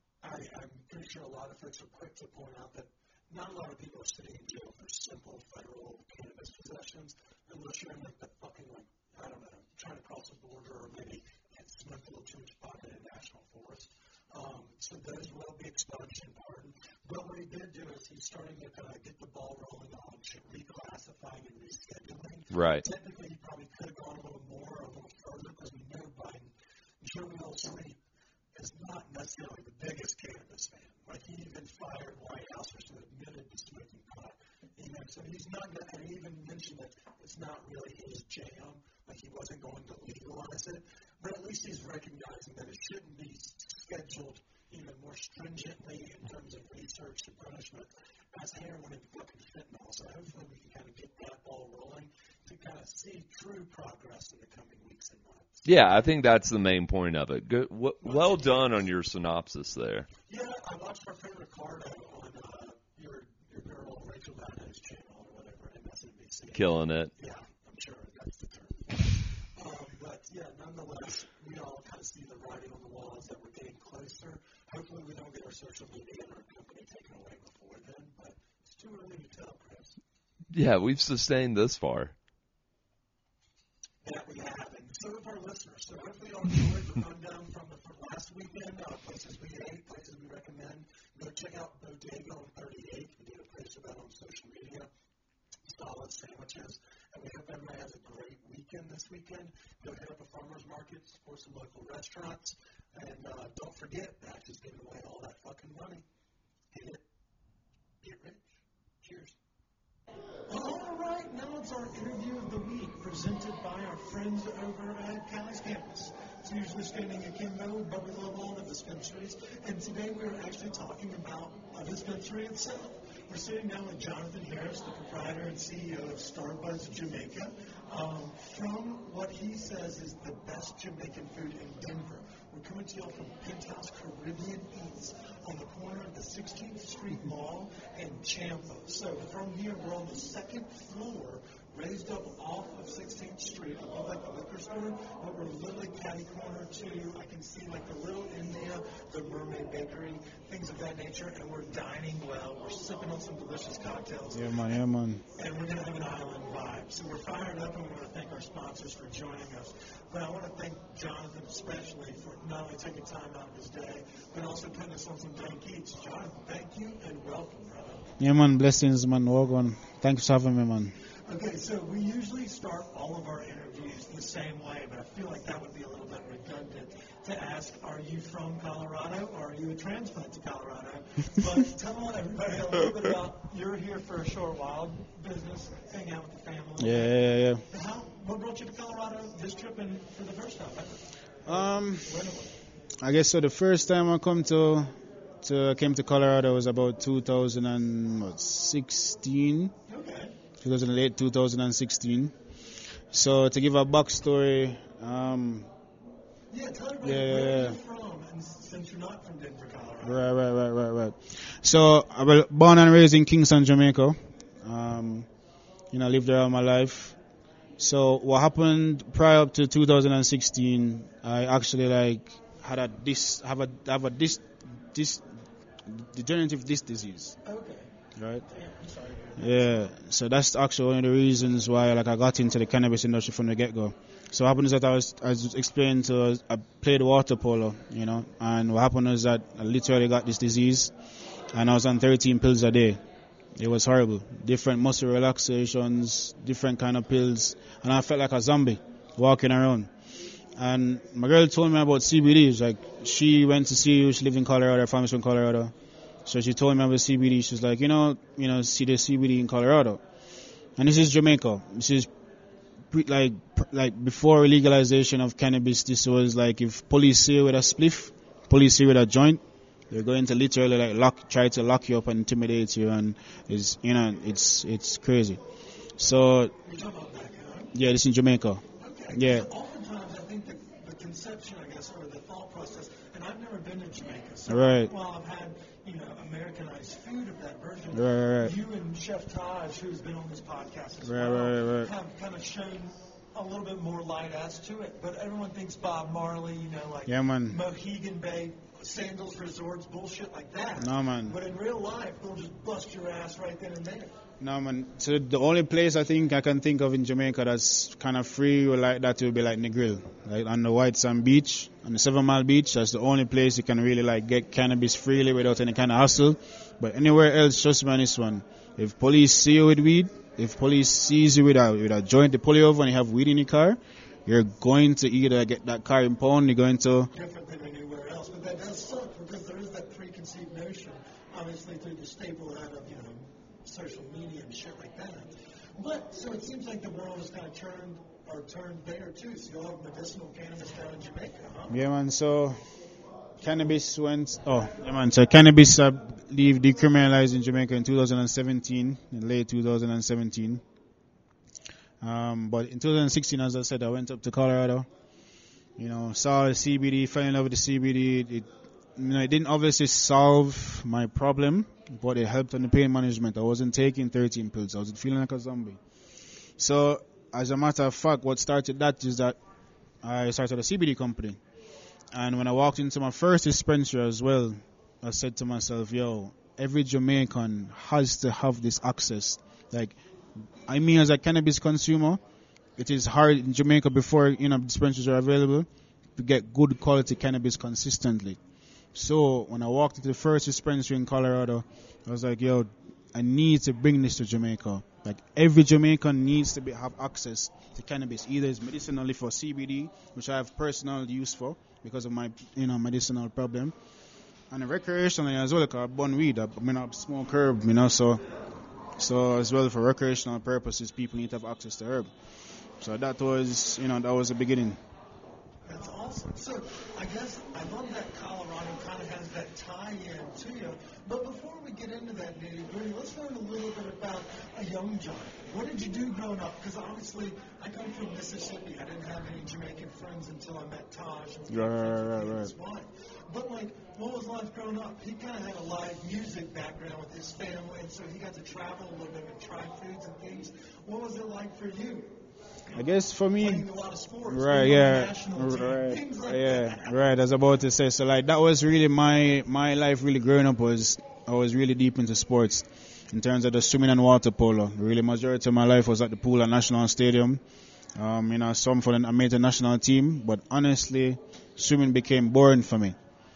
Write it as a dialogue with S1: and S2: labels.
S1: I, I'm pretty sure a lot of folks are quick to point out that not a lot of people are sitting in jail for simple federal cannabis possessions unless you're in like the fucking like I don't know, trying to cross the border or maybe smoked a little too much pot in a national forest. Um, so those will be expunged and pardoned. But what he did do is he's starting to kind of get the ball rolling on reclassifying and rescheduling.
S2: Right.
S1: Technically, he probably could have gone a little more, a little further, because we know Biden, Joe Wilson is not necessarily the biggest cannabis fan. Like he even fired White Housers who admitted to smoking pot. Know, so he's not going to even mention that it's not really his jam. Like he wasn't going to legalize it, but at least he's recognizing that it shouldn't be scheduled even more stringently in terms of research and punishment as heroin and fucking fentanyl. So hopefully we can kind of get that ball rolling to kind of see true progress in the coming weeks and months.
S2: Yeah, I think that's the main point of it. Good, w- well done on your synopsis there.
S1: Yeah, I watched our friend Ricardo on uh, your your girl Rachel Maddow's channel or whatever, MSNBC.
S2: Killing it.
S1: Yeah, I'm sure that's the term. Um, but yeah, nonetheless, we all kind of see the writing on the wall is that we're getting closer. Hopefully, we don't get our social media and our company taken away before then, but it's too early to tell, Chris.
S2: Yeah, we've sustained this far.
S1: that we have, and so have our listeners. So hopefully you all enjoyed the rundown from the from last weekend, uh, places we ate, places we recommend. Go check out Bodega on 38th. We did a post about on social media. Solid sandwiches. We hope everybody has a great weekend this weekend. Go hit up a farmer's market, support some local restaurants, and uh, don't forget, Dax is giving away all that fucking money. Get it. Get rich. Cheers. All right, now it's our interview of the week presented by our friends over at Cali's campus. It's usually standing akimbo, but we love all the dispensaries. And today we're actually talking about a dispensary itself. We're sitting down with Jonathan Harris, the proprietor and CEO of Starbuzz Jamaica, um, from what he says is the best Jamaican food in Denver. We're coming to you all from Penthouse Caribbean Eats on the corner of the 16th Street Mall and Champa. So from here, we're on the second floor, raised up off of 16th Street, above like the liquor store, but we're literally catty corner too. I can see like the Little India, the Mermaid Bakery, things of that nature, and we're dining well. We're sipping on some delicious cocktails
S3: Yeah, man, yeah, man.
S1: and we're going to have an island vibe. So we're fired up and we want to thank our sponsors for joining us. But I want to thank Jonathan especially for not only taking time out of his day, but also putting us on some dank eats. Jonathan, thank you and welcome, brother.
S4: Yeah, man. Blessings, man. Welcome. Thanks for having me, man.
S1: Okay, so we usually start all of our interviews the same way, but I feel like that would be a little bit redundant to ask, are you from Colorado or are you a transplant to Colorado? but tell everybody a little bit about you're here for a short while, business, hang out with the family.
S4: Yeah, yeah,
S1: yeah. How, what brought you to Colorado this trip and for the first time ever?
S4: Um, I guess so. The first time I come to to came to Colorado was about 2016.
S1: Okay.
S4: 2008, 2016. So to give a backstory, um,
S1: yeah, tell everybody yeah, where yeah, you're from, and since you're not from Denver, Colorado.
S4: Right, right, right, right, right. So I was born and raised in Kingston, Jamaica. Um, you know, lived there all my life. So what happened prior up to 2016, I actually like had a dis have a have a dis dis degenerative disc disease.
S1: Okay.
S4: Right. Yeah. So that's actually one of the reasons why like I got into the cannabis industry from the get go. So what happened is that I was, I was explaining to, I played water polo, you know, and what happened is that I literally got this disease and I was on 13 pills a day. It was horrible. Different muscle relaxations, different kind of pills, and I felt like a zombie walking around. And my girl told me about CBD. like, she went to see you, she lived in Colorado, her family's from Colorado. So she told me about CBD. She's like, you know, you know, see the CBD in Colorado. And this is Jamaica. This is pre- like like before legalization of cannabis, this was like if police see you with a spliff, police see you with a joint, they're going to literally like lock, try to lock you up and intimidate you, and it's you know it's it's crazy. So yeah, this in Jamaica.
S1: Okay.
S4: Yeah.
S1: Oftentimes, I think the, the conception, I guess, or the thought process, and I've never been to Jamaica, so
S4: right.
S1: while I've had Americanized food of that version,
S4: right, right.
S1: you and Chef Taj, who's been on this podcast as
S4: right,
S1: well, have kind of shown a little bit more light as to it. But everyone thinks Bob Marley, you know, like
S4: yeah, man.
S1: Montego Bay sandals resorts, bullshit like that.
S4: No, man.
S1: But in real life, they'll just bust your ass right then and there.
S4: No, man. So the only place I think I can think of in Jamaica that's kind of free or like that would be like Negril, like on the White Sand Beach, on the Seven Mile Beach. That's the only place you can really like get cannabis freely without any kind of hassle. But anywhere else, trust me on this one. If police see you with weed, if police sees you with a, with a joint, they pull you over and you have weed in your car, you're going to either get that car impounded, you're going to...
S1: Different than anywhere else, but that does suck because there is that preconceived notion, obviously through the staple out of, you know, social media and shit like that. But, so it seems like the world has kind of turned, or turned there too, so you'll have medicinal cannabis down in Jamaica, huh?
S4: Yeah, man, so cannabis went. Oh, yeah, man. So cannabis, believe, decriminalized in Jamaica in 2017, in late 2017. Um, but in 2016, as I said, I went up to Colorado. You know, saw the CBD, fell in love with the CBD. It, you know, it didn't obviously solve my problem, but it helped on the pain management. I wasn't taking 13 pills. I was feeling like a zombie. So, as a matter of fact, what started that is that I started a CBD company. And when I walked into my first dispensary as well, I said to myself, yo, every Jamaican has to have this access. Like, I mean, as a cannabis consumer, it is hard in Jamaica before, you know, dispensaries are available to get good quality cannabis consistently. So when I walked into the first dispensary in Colorado, I was like, yo, I need to bring this to Jamaica. Like every Jamaican needs to be, have access to cannabis. Either it's medicinally for CBD, which I have personal use for, because of my you know medicinal problem, and recreationally as well. Like I burn weed, I mean I smoke herb, you know. So so as well for recreational purposes, people need to have access to herb. So that was you know that was the beginning.
S1: That's awesome. So I guess I love that Colorado kind of has that tie-in to you. But before we get into that nitty gritty, let's learn a little bit about a young John. What did you do growing up? Because honestly, I come from Mississippi. I didn't have any Jamaican friends until I met Taj and
S4: right, right, right,
S1: his wife. But like, what was life growing up? He kind of had a live music background with his family, and so he got to travel a little bit and try foods and things. What was it like for you?
S4: I guess for me,
S1: sports,
S4: right, yeah, right,
S1: like
S4: yeah,
S1: that.
S4: right. I was about to say, so like that was really my my life. Really growing up was I was really deep into sports in terms of the swimming and water polo. Really, majority of my life was at the pool at National Stadium, Um, you know, some for the made the national team, but honestly, swimming became boring for me.